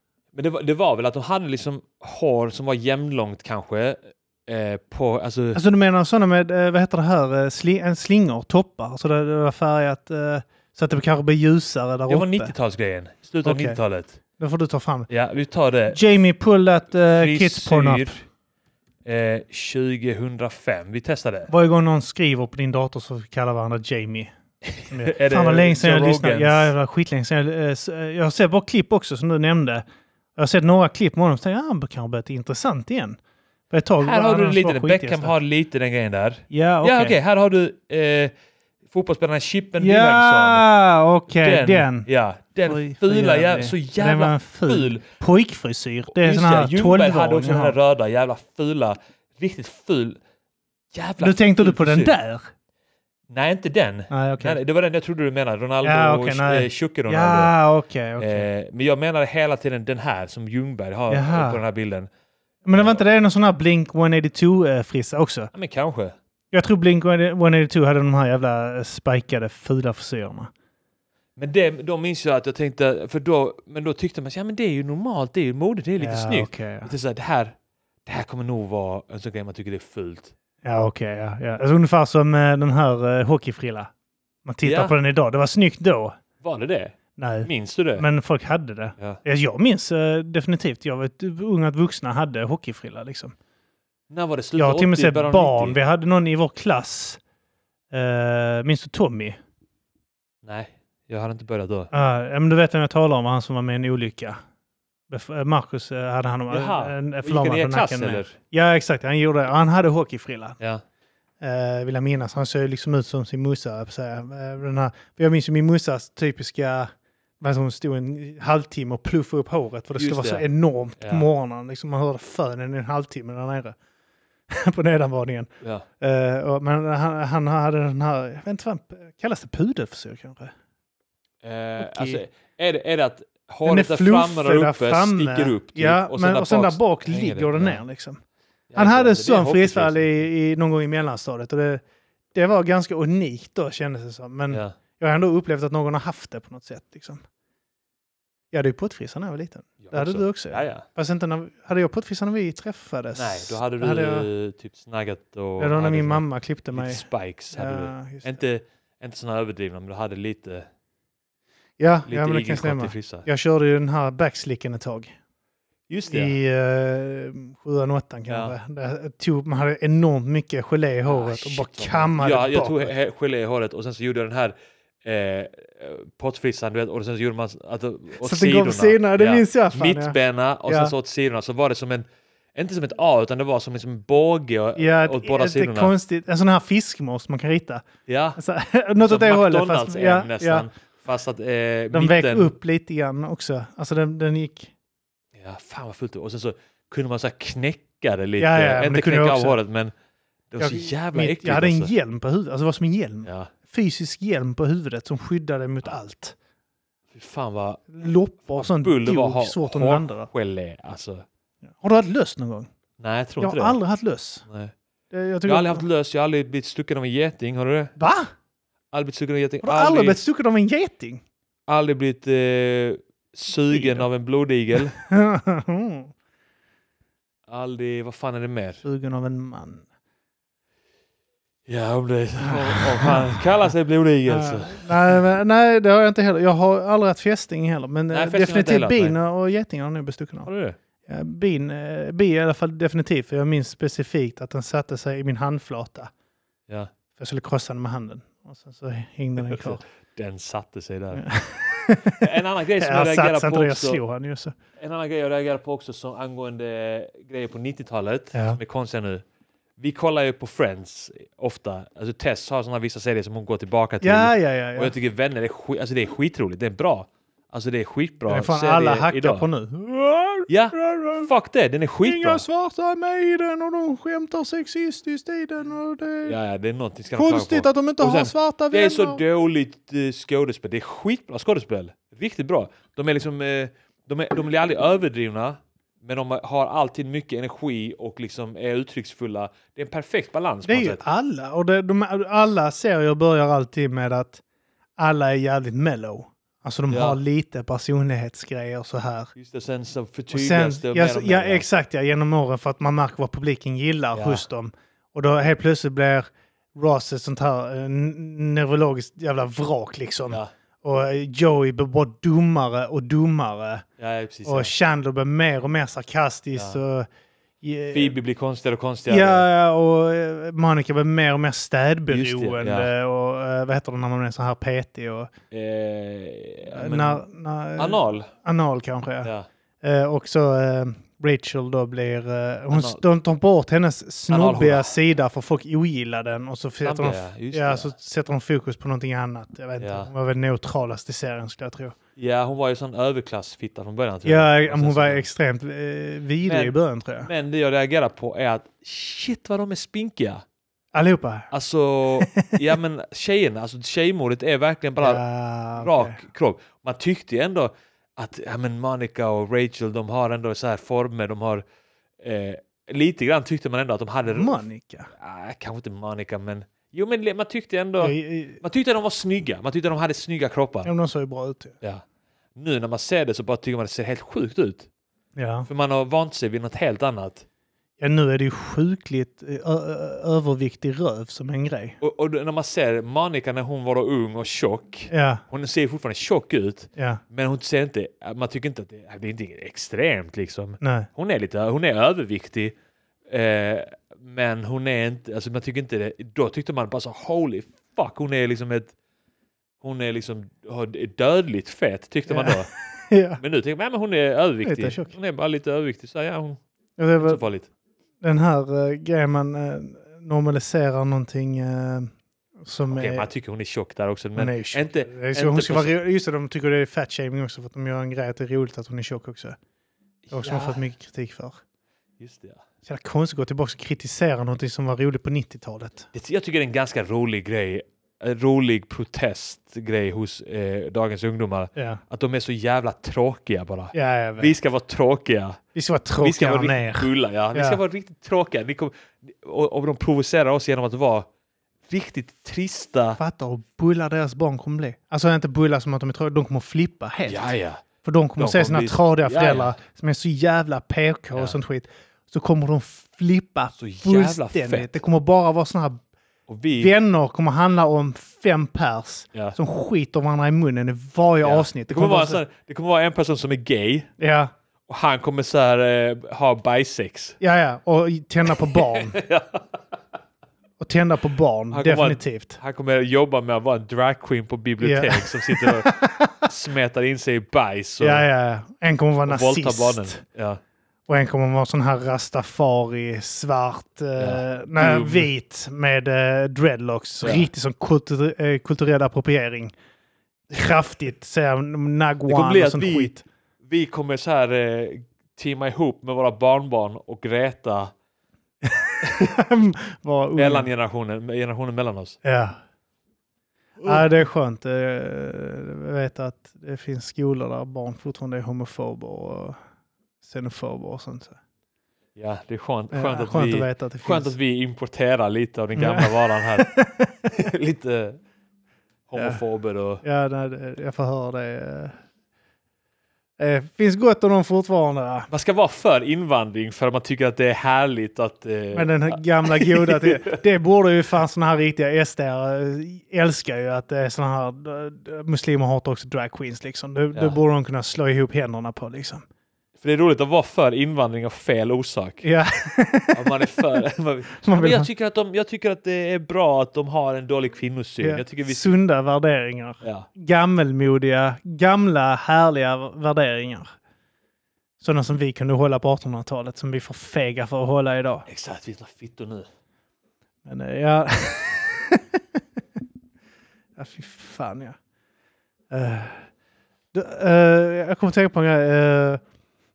Men det var, det var väl att de hade liksom hår som var jämnlångt kanske. Eh, på, alltså, Alltså du menar sådana med, eh, vad heter det här, eh, sli, en slingor, toppar, så det, det var färgat eh, så att det kanske blir ljusare där det var uppe. 90-talsgrejen. Slutet av Okej. 90-talet. Då får du ta fram det. Ja, vi tar det. Jamie pull that eh, kids porn up. eh, 2005. Vi testar det. Varje gång någon skriver på din dator så kallar varandra Jamie. Är Fan det vad länge sedan jag Joe lyssnade. Rogans? Ja, det var skitlänge sedan. Jag, eh, s- eh, jag har sett bara klipp också som du nämnde. Jag har sett några klipp med honom så tänkte jag, ah, han kanske börjat intressant igen. För ett tag Här var har han du hans lite bara det. skitigaste. Beckham har lite den grejen där. Ja, okej. Ja, okej. Här har du eh, fotbollsspelaren Chippen Wilhelmsson. Ja, okej. Den. Ja, den Oj, fula för jävla... jävligt. Så Den var jävla en ful. Pojkfrisyr. Det är Just sån här det, Ljungberg hade också den här tolvåring. röda, jävla fula, riktigt ful. Jävla Nu tänkte ful du på den frisyr. där? Nej, inte den. Nej, okej. Nej, det var den jag trodde du menade. Ronaldo Ja, okej, och nej. eh, Tjocke-Ronaldo. Ja, okej. okej. eh, men jag menade hela tiden den här som Ljungberg har Jaha. på den här bilden. Men det var inte det någon sån här Blink 182-frissa eh, också? Ja, men kanske. Jag tror Blink 182 hade de här jävla eh, spikade fula frisyrerna. Men det, då minns jag att jag tänkte, för då, men då tyckte man så, ja men det är ju normalt, det är ju mode, det är lite ja, snyggt. okej, ja. Lite så här, det, här, det här kommer nog vara en sån grej man tycker det är fult. ja, okej. ja, ja. Alltså, ungefär som eh, den här eh, hockeyfrilla. Man tittar Ja. på den idag. Det var snyggt då. Var det det? Nej, Minns du det? men folk hade det. ja. Ja, Jag minns eh, definitivt. Jag vet unga att vuxna hade hockeyfrilla. Liksom. När var det slut? Jag har till och med 80, sett början av barn. 90? Vi hade någon i vår klass. Uh, minns du Tommy? Nej, jag hade inte börjat då. Ah, ja, men du vet vem jag talar om, han som var med i en olycka. Bef- eh, Marcus eh, hade han om Jaha. en en Gick det förlamad i på er klass nacken. Med. eller? Ja, exakt. Han gjorde det. Han hade hockeyfrilla, Ja. eh, vill jag minnas. Han såg liksom ut som sin morsa, höll jag på att säga. Eh, den här, för jag minns ju min morsas typiska... Vad som stod en halvtimme och pluffade upp håret för det skulle Just vara så det. enormt Ja. på morgonen. Liksom man hörde fönen i en halvtimme där nere. på nedanvåningen. ja. Eh, och, men han, han hade den här, jag vet inte vad han- kallas det pudelfrisyr kanske? Eh, Okej. alltså, är, det, är det att Den är håret där framme fluffig där uppe framme. sticker upp? typ, ja, och, men, och sen där bak hänger ligger det. den Ja. ner liksom. Ja, Han det- hade det en är sån hockeyfrisyr. frisyr i, i någon gång i mellanstadiet och det, det var ganska unikt då kändes det som. Men Ja. jag har ändå upplevt att någon har haft det på något sätt. Liksom. Jag hade ju puttfrissa när jag var liten. Jag Det hade också. du också. Ja, ja. Fast inte när, hade jag puttfrissa när vi träffades? Nej, då hade du jag, typ snaggat och... det var när hade min såna- mamma klippte mig. Lite spikes hade Ja, just du. det. Inte, inte såna överdrivna, men du hade lite, ja, lite ja, men det kan igelkottig stämma. frissa. Jag körde ju den här backslicken ett tag. Just det. i uh, sjuan, åttan kanske. Där tog, man hade enormt mycket gelé i håret Ah, shit, och vad bara mycket. kammade ja, Jag bakåt. tog he- gelé i håret och sen så gjorde jag den här eh, pottfrissan, du vet, och sen så gjorde man att, åt Så att den går på sidorna, det minns jag fan, ja. Mittbena och sen Ja. så åt sidorna, så var det som en, inte som ett A, utan det var som liksom en båge och- Ja, åt ett, båda ett, sidorna. ett konstigt, en sån här fiskmås man kan rita. ja, Alltså, något som åt det hållet. McDonalds Fast, är ja, nästan. ja. Fast att eh, Den mitten... vek upp lite grann också. Alltså den, den gick... Ja, fan vad fult det var. Och sen så kunde man så här knäcka det lite, Ja, ja, men inte det kunde knäcka jag av också. håret, men det var så Jag- jävla mitt- äckligt. jag hade en alltså. hjälm på huvudet. Alltså det var som en hjälm. Ja, Fysisk hjälm på huvudet som skyddade mot allt. fy fan vad Loppor och sånt bull det var att dog ha svårt att landa där. hårgelé. Alltså. Har du haft löss någon gång? Nej, jag tror Jag inte har det. aldrig haft löss. Nej. Det- Jag, Jag tycker- har aldrig haft lös, jag har aldrig blivit stucken av en geting. Har du det? Va? Aldrig blivit stucken av en geting. Har du aldrig Aldrig, blivit stucken av en geting? aldrig blivit eh, sugen Igel. av en blodigel. aldrig, vad fan är det mer? Sugen av en man. Ja, om, det, om, om han kallar sig blodigel så. Nej, nej, men- nej, det har jag inte heller. Jag har aldrig haft fästing heller. Men Nej, eh, fästing har jag inte definitivt heller haft, bin och getingar har nog bestucken Har av. du det? Ja, Bin, eh, bi i alla fall definitivt. För jag minns specifikt att den satte sig i min handflata. Ja, För jag skulle krossa den med handen. Och sen så hängde den kvar. den satte sig där. en annan grej som jag Jag satsade reagerar inte det, på jag också. slog han ju. Så. En annan grej jag reagerar på också som angående eh, grejer på 90-talet Ja. som är konstiga nu. Vi kollar ju på Friends ofta. Alltså Tess har sådana vissa serier som hon går tillbaka till. Ja, ja, ja. Mm. Och ja. jag tycker Vänner är, skit, alltså det är skitroligt, det är bra. Alltså det är skitbra. Den är fan Ser alla det hackar idag. på nu. Ja, fuck det. Den är skitbra. Inga svarta är med i den och de skämtar sexistiskt i den och det är Ja, ja, det är någonting ska de klaga konstigt på. att de inte Och har sen, svarta vänner. Det är så dåligt eh, skådespel. Det är skitbra skådespel. Riktigt bra. De är liksom... eh, De, är, de blir aldrig överdrivna, men de har alltid mycket energi och liksom är uttrycksfulla. Det är en perfekt balans på Det är något ju sätt. alla. Och det, de, alla serier börjar alltid med att alla är jävligt mellow. Alltså de Ja. har lite personlighetsgrejer så här. Just det, sen så Och sen, förtydligas det ja, mer så- och mer. ja, exakt ja, genom åren för att man märker vad publiken gillar Ja. hos dem. Och då helt plötsligt blir Ross ett sånt här eh, n- neurologiskt jävla vrak liksom. Ja, Och eh, Joey blir bara dummare och dummare. ja, ja, precis. Och Ja. Chandler blir mer och mer sarkastisk. Ja. Och, eh, Phoebe blir konstigare och konstigare. Ja, och eh, Monica blir mer och mer Just städberoende. det, Och eh, vad heter det när man är så här petig? Och, eh, Eh, ja, men, när, när, anal. Anal kanske, ja. Ja. Eh, och så eh, Rachel då blir... Eh, hon Anal- s- de tar bort hennes Analhora. snobbiga sida för folk ogillar den. Och så sätter, de, Snabbiga, just ja, det. så sätter de fokus på någonting annat. Jag vet inte, Ja. hon var väl neutralast i serien skulle jag tro. ja, hon var ju sån överklassfitta från början. tror jag. Ja, Och sen hon så- var extremt eh, vidrig Men- i början tror jag. Men det jag reagerar på är att shit vad de är spinkiga. Allihopa. Alltså, ja men tjejerna, alltså tjejmordet är verkligen bara Ja, rak okej. kropp. Man tyckte ju ändå att ja, men Monica och Rachel, de har ändå så här former, de har... Eh, lite grann tyckte man ändå att de hade... Monica. Ah, kanske inte Monica, men... Jo, men le- man tyckte ändå... Ja, i- i- Man tyckte att de var snygga, man tyckte att de hade snygga Ja, kroppar. men de såg ju bra ut. ju. Ja. Nu när man ser det så bara tycker man att det ser helt sjukt ut. Ja. För man har vant sig vid något helt annat. ja, nu är det ju sjukligt eh, ö- ö- överviktig röv som en grej. Och, och då- när man ser Monica när hon var då ung och tjock. Ja, Hon ser fortfarande tjock ut, ja, men hon ser inte... Man tycker inte att det, det är inte extremt liksom. nej. Hon är lite, hon är överviktig. Eh, men hon är inte, alltså man tycker inte det. Då tyckte man bara så holy fuck, hon är liksom ett, hon är liksom har dödligt fet tyckte man då. Ja. Men nu tänker man, nej men hon är Lite överviktig. tjock. Hon är bara lite överviktig, så ja hon, Ja, det inte så var farligt. den här eh, grejen man eh, normaliserar någonting eh, som Okej, är... man tycker hon är tjock där också, hon men är ju tjock. inte, Det är så- inte hon ska på- vara, ro- just det, de tycker det är fat shaming också för att de gör en grej att det är roligt att hon är tjock också. Det är också hon ja, fått mycket kritik för. just det. ja. Så jävla konstigt att gå tillbaka och kritisera någonting som var roligt på 90-talet. Det- Jag tycker det är en ganska rolig grej, en rolig protestgrej hos eh, dagens ungdomar. Ja, Att de är så jävla tråkiga bara. ja jag vet. Vi ska vara tråkiga. Vi ska vara Vi ska tråkigare vara än riktigt er. fulla, ja. Vi ska Ja. vara riktigt tråkiga. Ni kommer, och, och de provocerar oss genom att vara riktigt trista. Fattar hur bullar deras barn kommer bli. Alltså inte bullar som att de är tråkiga, de kommer flippa helt. Ja, ja. För de kommer De se kommer sina bli- tradiga Ja, ja. föräldrar som är så jävla PK Ja. och sånt skit. Så kommer de flippa Så jävla fullständigt. fett. Det kommer bara vara såna här Och vi... vänner kommer handla om fem pers Ja. som skiter varandra i munnen i varje ja. avsnitt. Det kommer, vara så- så... det kommer vara en person som är gay Ja, och han kommer så här, eh, ha bisex. ja, ja. Och tända på barn. Och tända på barn, Han kommer vara- definitivt. Han kommer jobba med att vara en dragqueen på bibliotek Ja. som sitter och smetar in sig i bajs och, Ja, ja. En kommer vara och våldtar barnen. nazist. Ja. Och en kommer vara sån här rastafari, svart, eh, Ja. nej, Dum. vit med eh, dreadlocks. Ja. Riktigt som kultur, eh, kulturell appropriering. Kraftigt, säger Det kommer Nagwan bli och att sånt vi- skit. Vi kommer så här eh, teama ihop med våra barnbarn och reta Vara ung. mellan generationen, generationen mellan oss. Ja. ja, det är skönt. Eh, Jag vet att det finns skolor där barn fortfarande är homofober och xenofober och sånt. Ja, det är skönt, Ja, skönt, att, skönt vi, att veta att det skönt att finns. vi importerar lite av den gamla varan här. lite homofober och... Ja, nej, det- jag får höra det. eh. Eh, finns gott om dem fortfarande. va? Man ska vara för invandring för att man tycker att det är härligt att... Eh, Men den här gamla goda till, Det borde ju fan såna här riktiga sd älskar ju att det är såna här... eh, Muslimer hatar också drag queens liksom. Det, Ja. det borde de kunna slå ihop händerna på liksom. För det är roligt att vara för invandring av fel orsak. Ja, Att man är för... man, man men vill jag ha- tycker, att de, jag tycker att det är bra att de har en dålig kvinnosyn. ja, Jag tycker vi... Sunda värderingar. Ja. gammelmodiga, gamla härliga värderingar. Sådana som vi kunde hålla på 1800-talet som vi är för fega för att hålla idag. Exakt, vi är fittor nu. Men eh, ja... ja, fy fan ja. Eh, Du, eh, jag kommer att tänka på en grej. Eh,